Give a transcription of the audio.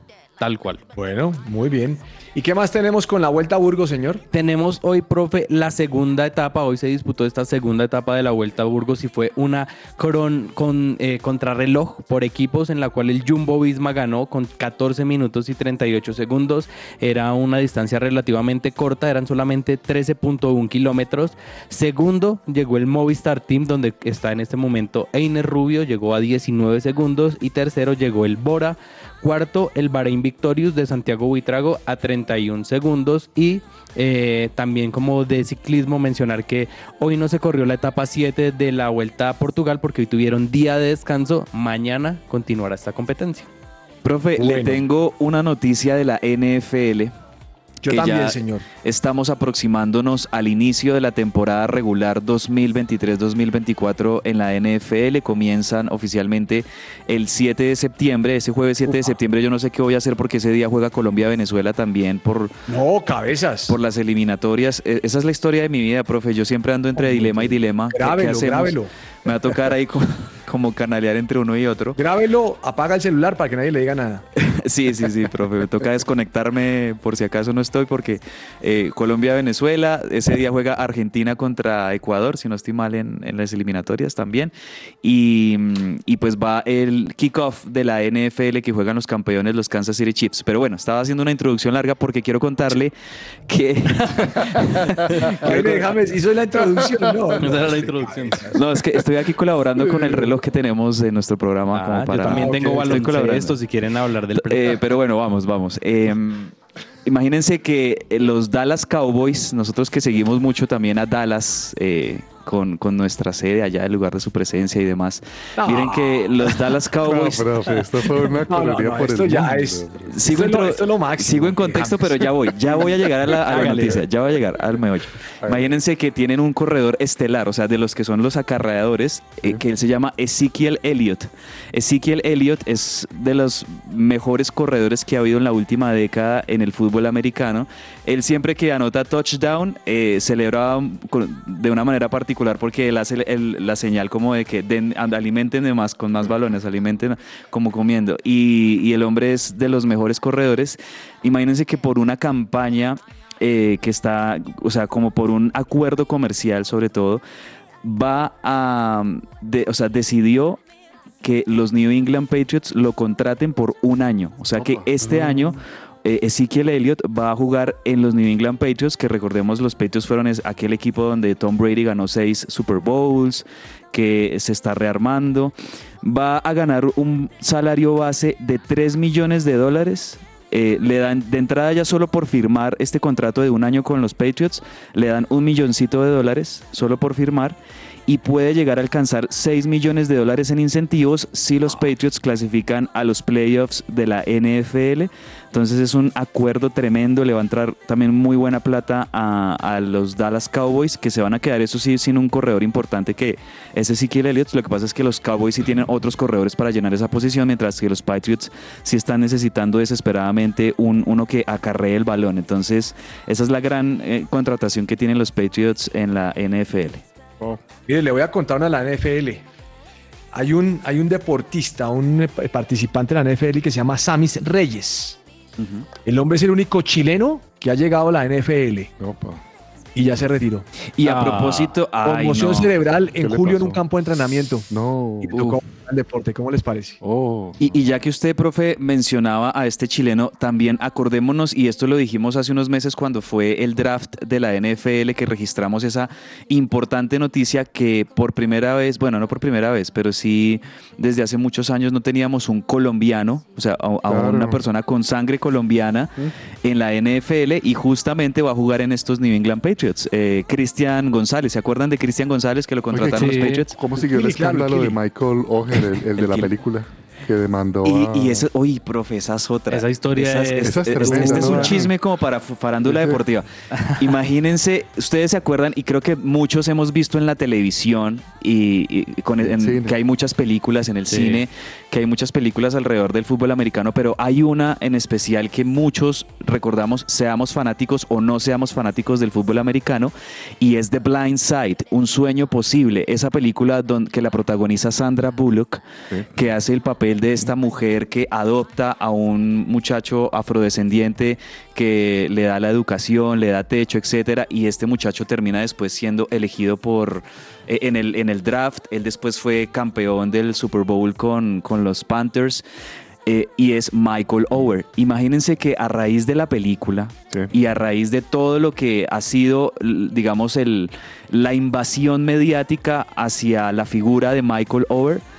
Tal cual. Bueno, muy bien. ¿Y qué más tenemos con la Vuelta a Burgos, señor? Tenemos hoy, profe, la segunda etapa. Hoy se disputó esta segunda etapa de la Vuelta a Burgos y fue una cron- con, eh, contrarreloj por equipos en la cual el Jumbo Visma ganó con 14 minutos y 38 segundos. Era una distancia relativamente corta, eran solamente 13.1 kilómetros. Segundo llegó el Movistar Team, donde está en este momento Einer Rubio, llegó a 19 segundos. Y tercero llegó el Bora. Cuarto, el Bahrein Victorious de Santiago Buitrago a 31 segundos. Y eh, también como de ciclismo mencionar que hoy no se corrió la etapa 7 de la Vuelta a Portugal porque hoy tuvieron día de descanso. Mañana continuará esta competencia. Profe, le tengo una noticia de la NFL. Yo que también, ya señor. Estamos aproximándonos al inicio de la temporada regular 2023-2024 en la NFL. Comienzan oficialmente el 7 de septiembre. Ese jueves 7 de septiembre yo no sé qué voy a hacer porque ese día juega Colombia-Venezuela también por, No, cabezas. por las eliminatorias. E- Esa es la historia de mi vida, profe. Yo siempre ando entre dilema y dilema. ¿Qué- qué Grábelo, grábelo. Me va a tocar ahí co- como canalear entre uno y otro. Grábelo, apaga el celular para que nadie le diga nada. Sí, sí, sí, profe. Me toca desconectarme por si acaso no estoy, porque eh, Colombia-Venezuela, ese día juega Argentina contra Ecuador, si no estoy mal en, en las eliminatorias también. Y, mm, y pues va el kickoff de la NFL que juegan los campeones, los Kansas City Chiefs. Pero bueno, estaba haciendo una introducción larga porque quiero contarle que. Ay, déjame, hizo la introducción, no. Esa era la introducción. No, es que estoy aquí colaborando con el reloj que tenemos de nuestro programa. Ah, como yo para, también ok, tengo estoy baloncesto si quieren hablar del Eh, pero bueno, vamos, vamos. Eh, imagínense que eh, los Dallas Cowboys, nosotros que seguimos mucho también a Dallas eh, con, con nuestra sede allá, el lugar de su presencia y demás. No. Miren que los Dallas No, Cowboys... profe, esto fue una No, no, no, por esto el ya mundo, es-. Sigo, Esto es lo- esto es lo máximo, sigo en contexto, pero ya voy, ya voy a llegar a la, a la noticia, ya voy a llegar al meollo. Imagínense que tienen un corredor estelar, o sea, de los que son los acarreadores, eh, que él se llama Ezekiel Elliott. Ezekiel Elliott es de los mejores corredores que ha habido en la última década en el fútbol americano. Él siempre que anota touchdown eh, celebra de una manera particular porque él hace el- el- la señal como de que den, alimenten de más con más balones, alimenten como comiendo. Y, y el hombre es de los mejores corredores. Imagínense que por una campaña eh, que está, o sea, como por un acuerdo comercial sobre todo, va a, de- o sea, decidió que los New England Patriots lo contraten por un año. O sea que Opa. este año eh, Ezekiel Elliott va a jugar en los New England Patriots, que recordemos los Patriots fueron aquel equipo donde Tom Brady ganó seis Super Bowls, que se está rearmando. Va a ganar un salario base de 3 millones de dólares. Eh, le dan de entrada ya solo por firmar este contrato de un año con los Patriots, le dan un milloncito de dólares solo por firmar y puede llegar a alcanzar 6 millones de dólares en incentivos si los Patriots clasifican a los playoffs de la NFL. Entonces es un acuerdo tremendo, le va a entrar también muy buena plata a, los Dallas Cowboys que se van a quedar, eso sí, sin un corredor importante que es Ezekiel Elliott. Lo que pasa es que los Cowboys sí tienen otros corredores para llenar esa posición, mientras que los Patriots sí están necesitando desesperadamente un, uno que acarree el balón. Entonces esa es la gran eh, contratación que tienen los Patriots en la NFL. Oh, Mire, le voy a contar una de la NFL. Hay un, hay un deportista, un eh, participante de la NFL que se llama Samis Reyes. El hombre es el único chileno que ha llegado a la NFL opa. y ya se retiró. Y a Ah, propósito, ay, Conmoción no. cerebral ¿Qué en julio en un campo de entrenamiento. No. Y tocó. Al deporte. ¿Cómo les parece? Oh. Y, y ya que usted, profe, mencionaba a este chileno, también acordémonos, y esto lo dijimos hace unos meses cuando fue el draft de la NFL, que registramos esa importante noticia que por primera vez, bueno, no por primera vez, pero sí desde hace muchos años no teníamos un colombiano, o sea, a, a Claro. una persona con sangre colombiana en la NFL y justamente va a jugar en estos New England Patriots. Eh, Cristian González, ¿se acuerdan de Cristian González que lo contrataron sí. los Patriots? ¿Cómo siguió el escándalo de. Michael Oher, el, el de la película, que demandó Y, a... y eso, uy, profe, esa es otra. Esa historia es- Esa es este, tremenda, este es un ¿no? chisme como para farándula Ese- deportiva. Imagínense, ustedes se acuerdan, y creo que muchos hemos visto en la televisión y, y con, en- que hay muchas películas en el Sí. cine, que hay muchas películas alrededor del fútbol americano, pero hay una en especial que muchos recordamos, seamos fanáticos o no seamos fanáticos del fútbol americano, y es The Blind Side, Un sueño posible, esa película don- que la protagoniza Sandra Bullock, Sí. que hace el papel de esta mujer que adopta a un muchacho afrodescendiente que le da la educación, le da techo, etcétera, y este muchacho termina después siendo elegido por eh, en el, en el draft. Él después fue campeón del Super Bowl con, con los Panthers. eh, y es Michael Ower. Imagínense que a raíz de la película Sí. y a raíz de todo lo que ha sido, digamos, el, la invasión mediática hacia la figura de Michael Ower,